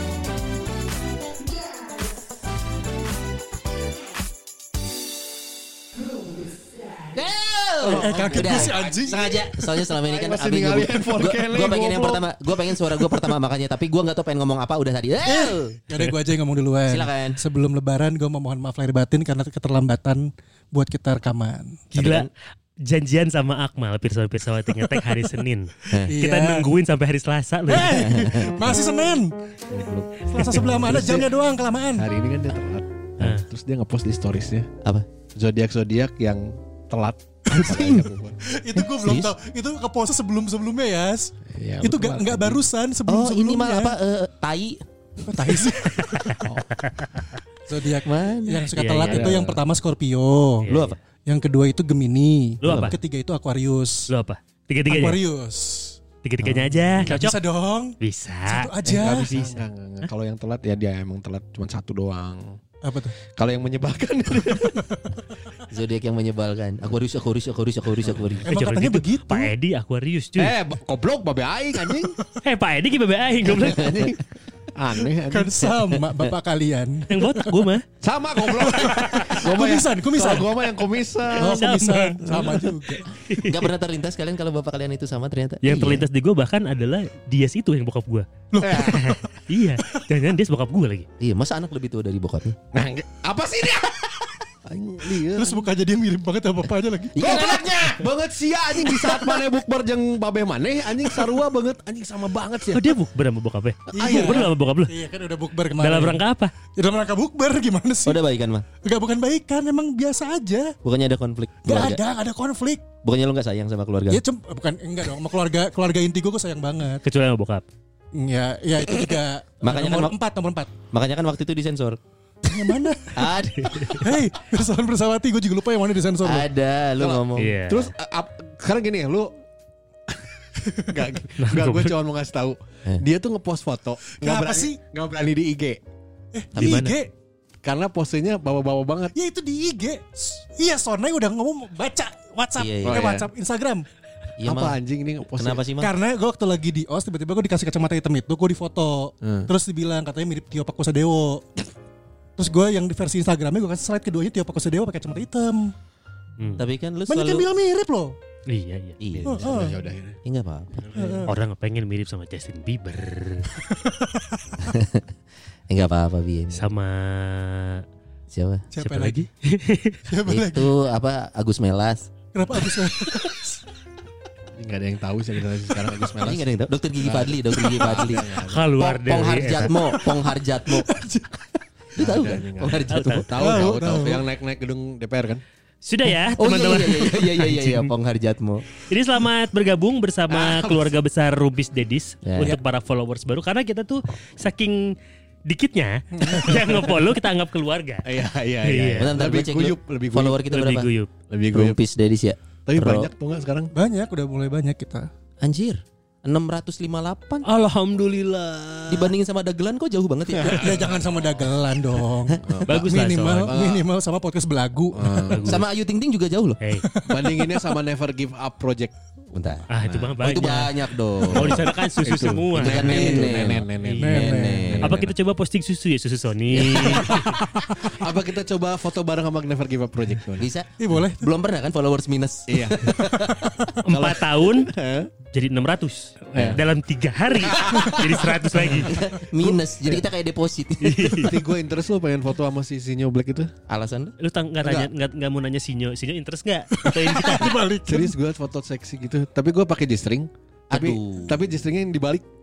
Eh, kaget udah. gua sih, anjing. Sengaja. Soalnya selama ini kan Masih Abi ningali gue handphone Kelly, gue pengen yang goblok. pertama, gue pengen suara gue pertama makanya tapi gue nggak tahu pengen ngomong apa udah tadi. Eh. Yaudah gue Ya aja yang ngomong duluan. Silakan. Sebelum lebaran gue mau mohon maaf lahir batin karena keterlambatan buat kita rekaman. Gila. Janjian sama Akmal Pirsawan Pirsawati ngetek hari Senin. Kita Iya. nungguin sampai hari Selasa loh. Hey, masih Senin. Selasa sebelah mana jamnya doang kelamaan. Hari ini kan dia telat. Nah, Terus dia ngepost di storiesnya Apa? zodiak zodiak yang telat. itu gue belum tahu. Itu ke pose sebelum sebelumnya ya. Iya, itu betul gak lah. nggak barusan Oh sebelum ini sebelumnya. mah apa? eh, tai. Zodiak Mana? yang suka Iya, telat iya, itu iya. yang pertama Scorpio. Lu apa? Yang kedua itu Gemini. Lu apa? Ketiga itu Aquarius. Lu apa? Tiga-tiganya? Aquarius. Tiga-tiganya aja. Gak Cocok. Ah, bisa dong. Bisa. Satu Eh, nggak aja. bisa. nggak, nggak, nggak. Kalau yang telat ya dia emang telat cuma satu doang. apa tuh? Kalau yang menyebalkan Zodiak yang menyebalkan. Aquarius, Aquarius, Aquarius, Aquarius, Aquarius. Emang Jangan katanya gitu. begitu. Pak Edi Aquarius cuy. Eh, eh b- goblok babe aing anjing. Pak Edi gimana aing goblok. Anjing. Aneh Kan anjing. sama bapak kalian. Yang botak gue mah. Sama goblok. Gua mah Kumisan, yang- kumisan. Kalau gua mah yang kumisan. Oh, Sama. bisa. Sama juga. Gak pernah terlintas kalian kalau bapak kalian itu sama ternyata. Yang Iya. terlintas di gue bahkan adalah Dias itu yang bokap gue. Eh, iya. Jangan-jangan Dias bokap gue lagi. Iya, masa anak lebih tua dari bokapnya? Nah, nggak- apa sih dia? Anjing, dia. Terus mukanya dia mirip banget sama bapaknya lagi. Gobloknya banget sia anjing di saat mana bukber jeung babe maneh anjing sarua banget anjing sama banget sih. Oh dia bukber sama bokapnya? Iya. Bukber sama bokap lu? Iya kan udah bukber kemarin. Dalam rangka apa? Ya, dalam rangka bukber gimana sih? Oh, udah baikan mah. Enggak bukan baikan, emang biasa aja. Bukannya ada konflik Gak keluarga? ada, gak ada konflik. Bukannya lu gak sayang sama keluarga? Ya cem, bukan enggak dong, sama keluarga keluarga inti gue gue sayang banget. Kecuali sama bokap. Ya, ya itu juga Makanya kan nomor mak- empat, nomor empat. Makanya kan waktu itu disensor. Yang mana? Ada, Hei, persoalan bersawati gue juga lupa yang mana disensor. loh. ada lu Oh. ngomong. Iya. Terus a- ap- sekarang gini lu Gak, gak gue cuma mau ngasih tahu Eh. Dia tuh ngepost foto Gak Kenapa berani, sih? Gak berani di IG Eh, Tapi di mana? IG. Karena posenya bawa-bawa banget Ya itu di IG. S- Iya, Sonai udah ngomong baca WhatsApp, Iya, iya. Eh, Oh, iya. WhatsApp, Instagram. Iya, Apa Mang. anjing ini ngeposnya Kenapa sih, Mang? Karena gue waktu lagi di OS tiba-tiba gue dikasih kacamata hitam itu, gue difoto. Hmm. Terus dibilang katanya mirip Tio Pakusadewo. Terus gue yang di versi Instagramnya gue kasih slide keduanya Tio Pakusadewo pakai kacamata hitam. Hmm. Tapi kan lu Banyak yang selalu bilang mirip loh. Iya iya. Iya. Oh, oh. Ya udah ini. Ya enggak apa-apa. Orang pengen mirip sama Justin Bieber, Ya enggak apa-apa, Bien. sama Siapa? Siapa, lagi? Siapa lagi? Itu apa Agus Melas. Kenapa abis Ini Gak ada yang tahu sih kita sekarang Agus Melas Ini enggak ada yang tahu. Dokter Gigi Fadli, Dokter Gigi Fadli. keluar Pong, dari Pong Harjatmo, Pong Harjatmo. Lu tahu kan? Pong Nggak ada, nggak ada. Harjatmo. Tahu Tahu, tahu tahu tahu. Yang naik-naik gedung DPR kan Sudah ya Oh iya teman-teman. Iya. iya iya iya iya iya, iya Pong Harjatmo. Ini selamat bergabung Ah, bersama keluarga besar Rubis Dedis Ya. untuk para followers baru karena kita tuh saking dikitnya yang nge-follow kita anggap keluarga. Iya iya Iya. iya Bentar, bentar, Lebih gua cek dulu. guyup Lebih guyup Follower kita Lebih berapa? guyup. Lebih guyup Rumpis Dedis ya. Tapi Pro- banyak tuh gak sekarang Banyak, udah mulai banyak kita. Anjir. Ah. 658 Alhamdulillah. dibandingin sama dagelan kok jauh banget ya. ya jangan sama dagelan dong. Bagus lah, minimal Son. minimal sama podcast belagu. Oh. sama Ayu Ting Ting juga jauh loh. Hey. Bandinginnya sama Never Give Up Project Bentar. Ah itu mah Oh, itu banyak. banyak dong. Oh di sana kan susu Itu. semua. Itu kan nenek. Itu, nenek, nenek, Iya. nenek. Nenek. Apa kita coba posting susu ya susu Sony? Apa kita coba foto bareng sama Never Give Up Project? Tuan? bisa? Ih boleh. Belum pernah kan followers minus. Iya. Empat tahun jadi 600 Ya. Iya. dalam tiga hari jadi 100 lagi. minus. Jadi kita kayak deposit. Tapi gue interest lo pengen foto sama si Sinyo Black itu. Alasan lu? Lu tang nggak tanya nggak nggak mau nanya Sinyo, Sinyo interest nggak? Fotoin kita balik. Serius gue foto seksi gitu. Tapi gue pakai G-string. Tapi Aduh. tapi G-stringnya yang dibalik.